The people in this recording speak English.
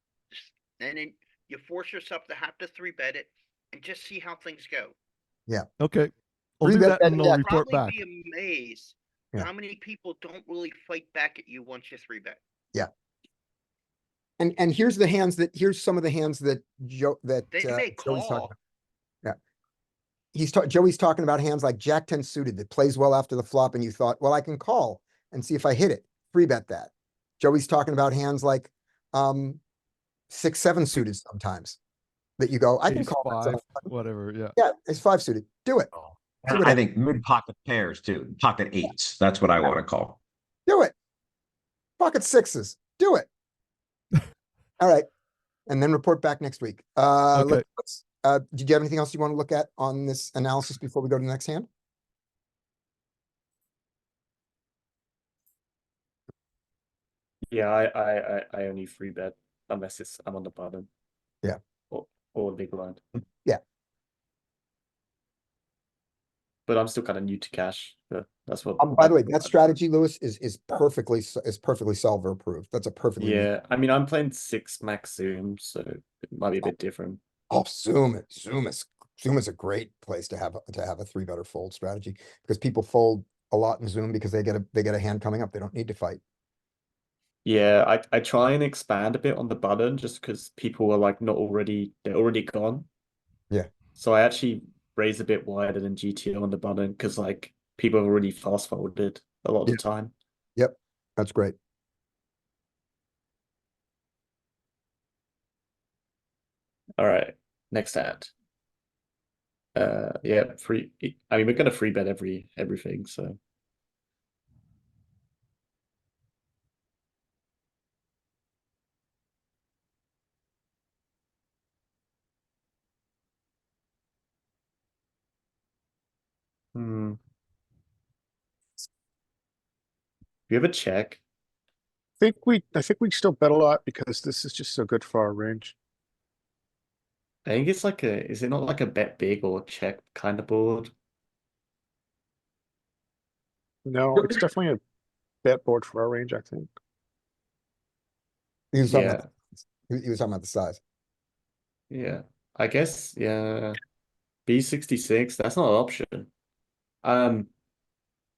s- and then you force yourself to have to three bet it and just see how things go. Okay. I'll Three do bet that and that I'll deck. report Probably back. be amazed Yeah. how many people don't really fight back at you once you three bet. And, and here's the hands that, here's some of the hands that Joe, that. They uh, may Joey's talking call. about. He's talking, Joey's talking about hands like Jack ten suited that plays well after the flop and you thought, well, I can call and see if I hit it. Free bet that. Joey's talking about hands like, um, six, seven suited sometimes. That you go, I can Ace call. five, Oh. myself. Whatever, yeah. Yeah, it's five suited. Do it. I Look at I it. think mid pocket pairs too, pocket eights. That's what I want to call. Do it. Pocket sixes. Do it. All right. And then report back next week. Uh, Okay. let- let's, uh, did you have anything else you want to look at on this analysis before we go to the next hand? Yeah, I, I, I, I only free bet unless it's I'm on the bottom. Yeah. Or or big blind. Yeah. But I'm still kind of new to cash. But that's what. Um, by the way, I- that strategy, Lewis, is, is perfectly, s- is perfectly solver approved. That's a perfectly. reasonable- Yeah, I mean, I'm playing six max zoom, so it might be a bit different. Oh, Zoom, it- Zoom is, Zoom is a great place to have, a- to have a three better fold strategy because people fold a lot in Zoom because they get a, they get a hand coming up. They don't need to fight. Yeah, I I try and expand a bit on the button just because people are like not already they're already gone. Yeah. So I actually raise a bit wider than GTO on the button because like people have already fast forwarded a lot of the Yeah. time. That's great. All right, next hand. Uh, yeah, free. I mean, we're gonna free bet every everything. So hmm. We have a check. think we, I think we still bet a lot because this is just so good for our range. I think it's like a. Is it not like a bet big or check kind of board? No, it's definitely a bet board for our range, I think. He was talking Yeah. about, he he was talking about the size. Yeah, I guess yeah. B66, that's not an option. Um